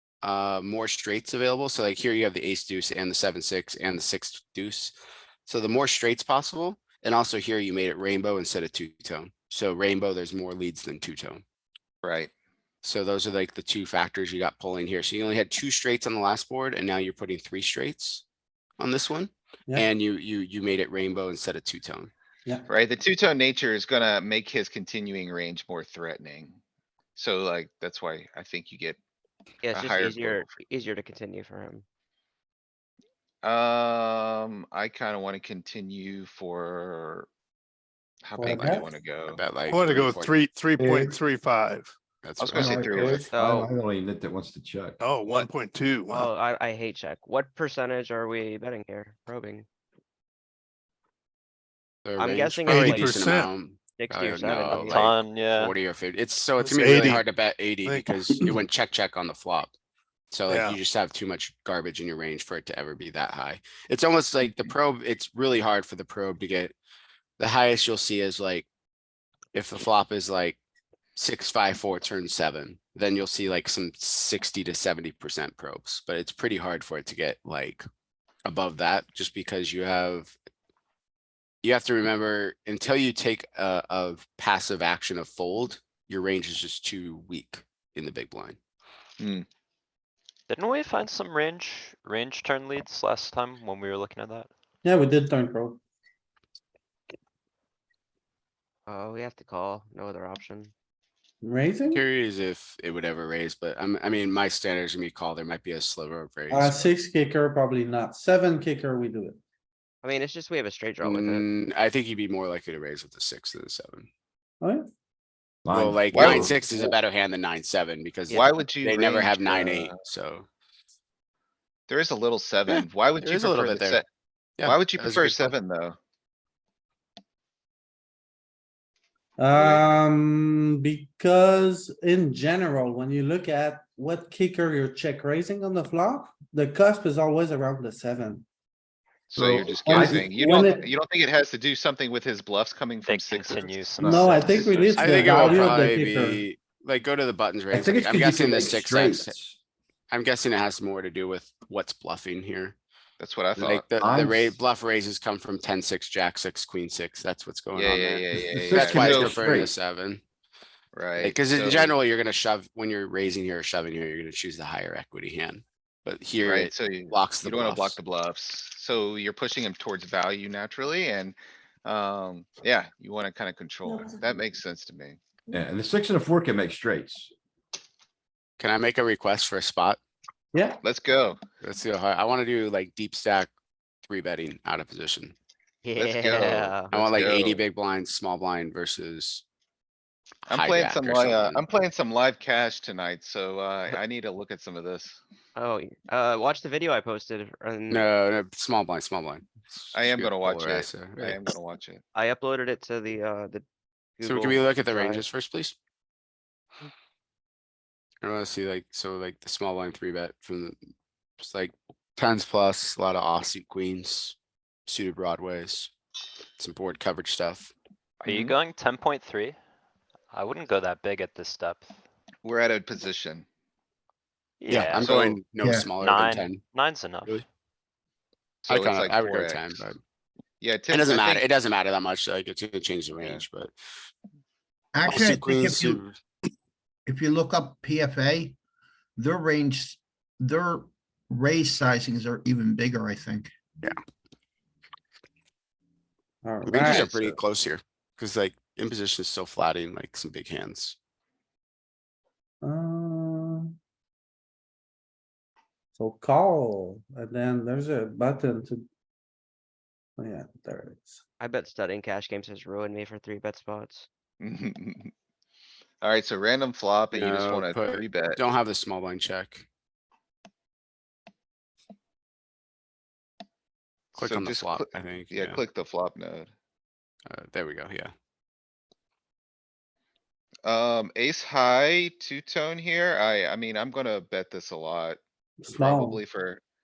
uh, more straights available. So like here you have the ace deuce and the seven, six and the six deuce. So the more straights possible. And also here you made it rainbow instead of two tone. So rainbow, there's more leads than two tone. right? So those are like the two factors you got pulling here. So you only had two straights on the last board and now you're putting three straights on this one. Yeah. And you, you, you made it rainbow instead of two tone. Right? The two-tone nature is gonna make his continuing range more threatening. So like, that's why I think you get, Yeah, a it's just higher easier, goal easier to continue for him. um, I kinda wanna continue for. How For a big do you bet? wanna I go? bet like. I wanna go 3.4. three, three point three five. That's I was what gonna I say like. three or So- Oh, I'm only that that wants to check. Oh, one point two, Oh, wow. I, I hate check. What percentage are we betting here? Probing The I'm range guessing probably it's a like- decent 80%. amount. sixty or don't know, seventy. Oh, like- Ton, yeah. Forty or fifty, it's so it's It's gonna be really 80. hard to bet eighty Like- because it went check, check on the flop. So Yeah. like you just have too much garbage in your range for it to ever be that high. It's almost like the probe, it's really hard for the probe to get. The highest you'll see is like. If the flop is like six, five, four, turn seven, then you'll see like some sixty to seventy percent probes, but it's pretty hard for it to get like. Above that, just because you have you have to remember until you take a, a passive action of fold, your range is just too weak in the big blind. Didn't we find some range, range turn leads last time when we were looking at that? Yeah, we did turn pro. Oh, we have to call. No other option. Raising? Curious if it would ever raise, but I'm, I mean, my standards gonna be call, there might be a sliver of Uh, raise. six kicker, probably not. Seven kicker, we do it. I mean, it's just we have a straight draw with it. Mm, I think you'd be more likely to raise with the six than the seven. Alright, Well, Line. like Why nine, would- six is a better hand than nine, seven because Why would you? they never range have nine, the- eight, so. There is a little seven. Why would there you is a little prefer bit the there. se- yeah, Why would you that was a prefer good call. seven, though? um, because in general, when you look at what kicker you're check raising on the flop, the cusp is always around the seven. So you're So, just I- guessing. You when don't, it- you don't think it has to do something with his bluffs coming from Think sixes? continues some No, I think sixes we or need I the think it value would of the probably kicker. be, like, go to the buttons I raise. think it's I'm 'cause you guessing can the make six, X- straights. I'm guessing it has more to do with what's bluffing here. That's what I thought. Like the, the I'm raise, s- bluff raises come from ten, six, jack, six, queen, six. That's what's going Yeah, on yeah, there. yeah, yeah, The yeah. six That's why it's can go yeah. So- preferred to straight. seven. Right. Because in so- general, you're gonna shove, when you're raising here or shoving here, you're gonna choose the higher equity hand. But here Right, it so you, blocks you the don't wanna bluffs. block the bluffs. So you're pushing him towards value naturally and, um, yeah, you wanna kinda control. it. That makes sense to me. Yeah, and the six and a four can make straights. Can I make a request for a spot? Yeah, Let's go. Let's see, how high- I wanna do like deep stack, three betting out of position. let's go. Yeah. I want like Let's eighty go. big blinds, small blind versus. I'm high playing jack some, or li- uh, something. I'm playing some live cash tonight, so, uh, I need to look at some of this. Oh, y- uh, watch the video I posted and No, no, small blind, small blind. I am Screw gonna watch it. polarizer, I right. am gonna watch it. I uploaded it to the, uh, the. So can Google we look at the Drive. ranges first, please? Hmm. I wanna see like, so like the small line three bet from the, it's like tens plus, a lot of offsuit queens, suited broadways, some board coverage stuff. Are Mm-hmm. you going ten point three? I wouldn't go that big at this depth. We're at a position. Yeah, I'm so- going no yeah, smaller than Nine, ten. nine's enough. Really? So I it's kinda, like I would go ten, 4x. but Yeah. it Tim's- doesn't I matter. think- It doesn't matter that much. Like it's gonna change the Yeah. range, but. Actually, offsuit I think queens, if you, suited- if you look up PFA, their range, their raise sizings are even bigger, I think. Ranges are alright, pretty close here, cuz like imposition is so flattening, like some big hands. um. So call, and then there's a button to. Oh, Yeah, there it is. I bet studying cash games has ruined me for three bet spots. Alright, so random flop and you just No, wanna put- three bet. Don't have the small line check. Click So on the just flop, click- I think. Yeah, click the flop node. Uh, there we go, yeah. Um, ace high, two tone here. I, I mean, I'm gonna bet this a lot, Small, probably for,